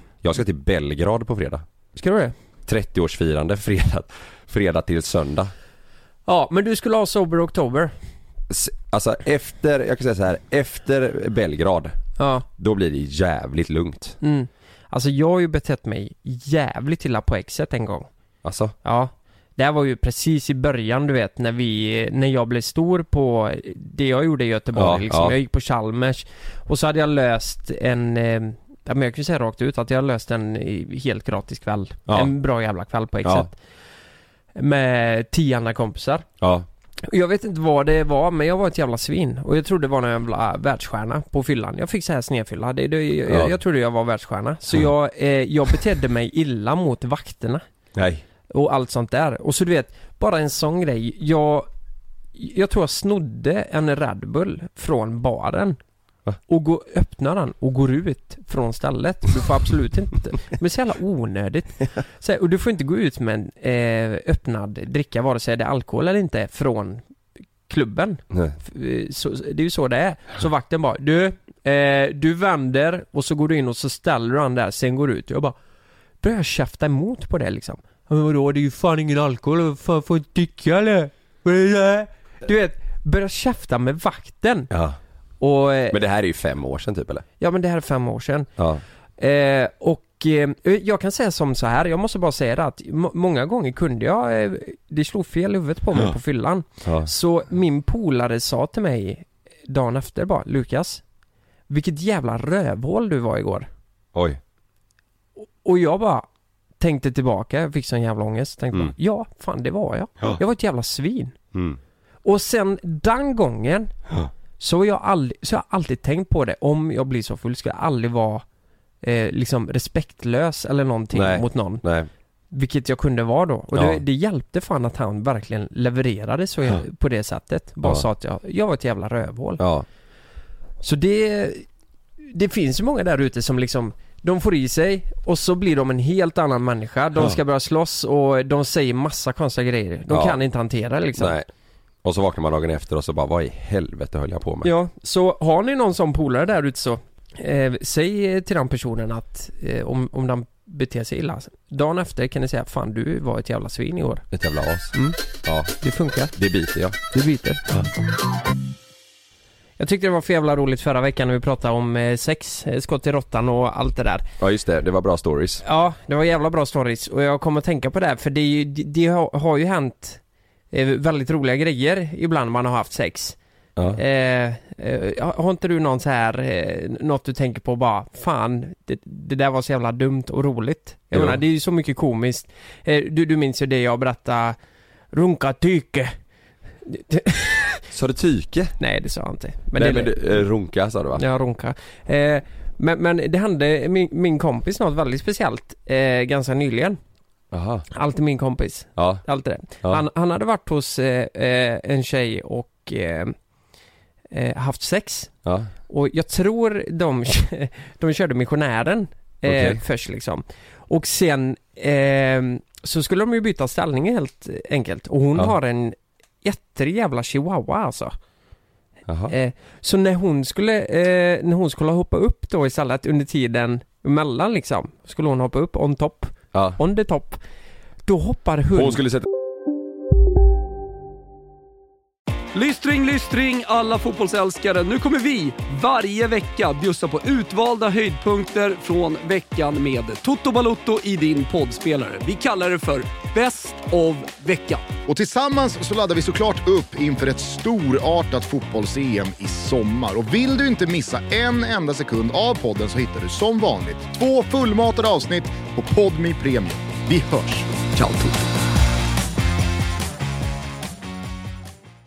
Jag ska till Belgrad på fredag. Ska du det? 30-årsfirande fredag, fredag till söndag. Ja, men du skulle ha Sober Oktober. S- Alltså efter, jag kan säga så här, efter Belgrad, Ja. då blir det jävligt lugnt. Mm. Alltså jag har ju betett mig jävligt illa på exet en gång. Alltså, Ja. Det här var ju precis i början du vet när vi, när jag blev stor på det jag gjorde i Göteborg Ja, liksom. ja. Jag gick på Chalmers och så hade jag löst en eh, Ja, men jag kan ju säga rakt ut att jag löst en i- helt gratis kväll. Ja. En bra jävla kväll på Ja. Exet. Med tio andra kompisar. Ja, Jag vet inte vad det var men jag var ett jävla svin och jag trodde det var någon jävla världsstjärna på fyllan. Jag fick så här snedfylla. Det, det, jag, Ja. Mm. jag trodde jag var världsstjärna. Så jag, eh, jag betedde mig illa mot vakterna nej. och allt sånt där. Och så du vet, bara en sån grej. Jag, jag tror jag snodde en Red Bull från baren. Va? Och går, öppnar den och går ut från stället. Du får absolut inte... Men så jävla onödigt. Så här, och du får inte gå ut med en eh, öppnad dricka, vare sig det är alkohol eller inte, från klubben. nej. F- eh, Så, det är ju så det är. Så vakten bara, du, eh, du vänder och så går du in och så ställer du han där, sen går du ut. Jag bara, börjar käfta emot på det liksom. "Ja, Men vadå, det är ju fan ingen alkohol, vad fan får jag inte dricka eller? Vad är det?" Du vet, börjar käfta med vakten. Ja. Och, eh, Men det här är ju fem år sedan typ eller? ja men det här är fem år sedan. Ja. Eh, och eh, jag kan säga som så här, jag måste bara säga det att må- många gånger kunde jag, eh, det slog fel i huvudet på mig på fyllan. Ja. Så min polare sa till mig dagen efter bara, Lukas, vilket jävla rövhål du var igår. Oj. Och jag bara tänkte tillbaka, jag fick sån jävla ångest, tänkte Mm. bara, ja fan det var jag. Ja. Jag var ett jävla svin. Mm. Och sen den gången Ja. så har jag aldrig, så har jag alltid tänkt på det, om jag blir så full ska jag aldrig vara eh, liksom respektlös eller någonting Nej. mot någon. Nej. Vilket jag kunde vara då. Och det, Ja. det hjälpte fan att han verkligen levererade så Ja. på det sättet. Bara Ja. sa att jag, jag var ett jävla rövhål. Ja. Så det, det finns ju många där ute som liksom de får i sig och så blir de en helt annan människa. De Ja. ska börja slåss och de säger massa konstiga grejer. De Ja. kan inte hantera det, liksom. Nej. Och så vaknar man dagen efter och så bara, vad i helvete höll jag på med? Ja, så har ni någon sån polare där ute så eh, säg eh, till den personen att eh, om, om den beter sig illa. Dagen efter kan ni säga fan du var ett jävla svin i år. Ett jävla as. Mm. Ja, Det funkar. det biter jag. Du byter. Jag tyckte det var för jävla roligt förra veckan när vi pratade om eh, sex, eh, skott i råttan och allt det där. Ja just det, det var bra stories. Ja, det var jävla bra stories och jag kommer att tänka på det här för det, är ju, det, det har, har ju hänt eh, väldigt roliga grejer ibland man har haft sex. Ja. Eh, eh, har har inte du någon så här, eh, något du tänker på bara, fan, det, det där var så jävla dumt och roligt. Jag Jo. menar, det är ju så mycket komiskt. Eh, du, du minns ju det jag berättade, runka tyke. Sa du tyke? Nej, det sa jag inte. Men Nej det, men du, eh, runka sa du va? Ja, ronka. Eh, men, men det hände min, min kompis något väldigt speciellt eh, ganska nyligen. Jaha. Alltid min kompis. Ja. Alltid det. Ja. Han, han hade varit hos eh, eh, en tjej och eh, eh, haft sex. Ja. Och jag tror de, de körde missionären eh, Okej. först liksom. Och sen eh, så skulle de ju byta ställning helt enkelt. Och hon Ja. har en jättejävla jävla chihuahua alltså. Jaha. Eh, så när hon skulle, eh, när hon skulle hoppa upp då istället under tiden mellan liksom, skulle hon hoppa upp on top, Ja. on the top. Då hoppar hund... Hon skulle sätta... Lystring, lystring alla fotbollsälskare. Nu kommer vi varje vecka bjussa på utvalda höjdpunkter från veckan med Toto Balotto i din poddspelare. Vi kallar det för Best of veckan. Och tillsammans så laddar vi såklart upp inför ett storartat fotbolls-EM i sommar. Och vill du inte missa en enda sekund av podden så hittar du som vanligt två fullmatade avsnitt på Podmi Premium. Vi hörs! Ciao Toto.